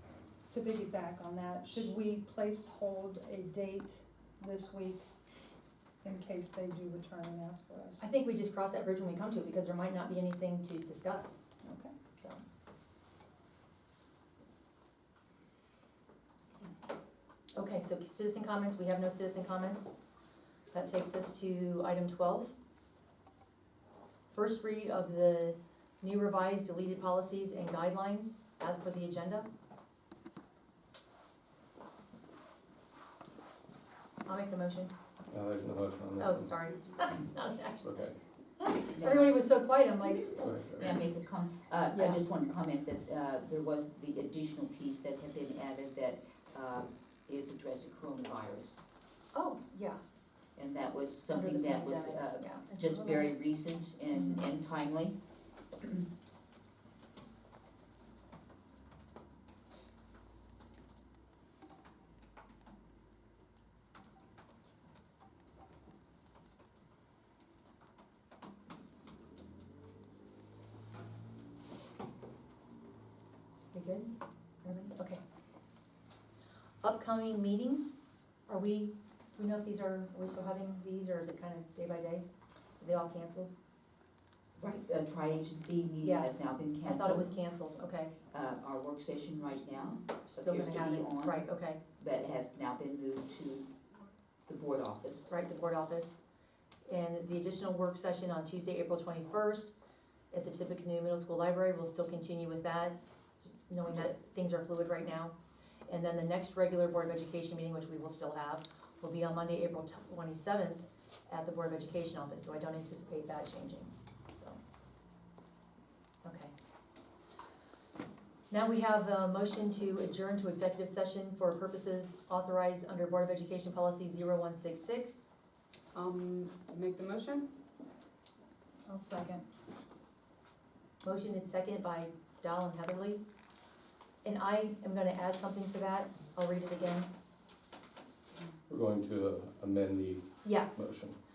to piggyback on that, should we place hold a date this week in case they do return and ask for us? I think we just cross that bridge when we come to it because there might not be anything to discuss, Okay. so. Okay, so citizen comments, we have no citizen comments. That takes us to item twelve. First read of the new revised deleted policies and guidelines as per the agenda. I'll make the motion. No, there's no motion on this one. Oh, sorry, it's not an action. Okay. Yeah, Everybody was so quiet, I'm like, Alright, May I make a com, uh, I Yeah. just want to comment that, uh, there was the additional piece that had been added that, uh, is addressing coronavirus. oh, yeah. And that was under something the that was, pandemic, uh, yeah. It's a just little- very recent and, Mm-hmm. and timely. We good? Everybody? Okay. Upcoming meetings, are we, do we know if these are, are we still having these, or is it kind of day by day? Are they all canceled? Right, the tri-agency meeting Yeah. has now been I thought it canceled. was canceled, okay. Uh, our work session right now, Still Appears gonna to have be it, on. right, okay, that has now been moved to the board office. right, the board office. And the additional work session on Tuesday, April twenty-first, at the Tippecanoe Middle School Library, we'll still continue with that, just knowing that things are fluid right now. And then the next regular Board of Education meeting, which we will still have, will be on Monday, April twenty-seventh at the Board of Education office, so I don't anticipate that changing, so. Okay. Now we have a motion to adjourn to executive session for purposes authorized under Board of Education Policy 0166. Um, make the motion? I'll second. Motion and second by Dahl and Heatherly. And I am gonna add something to that, I'll read it again. We're going to uh, amend the Yeah, motion.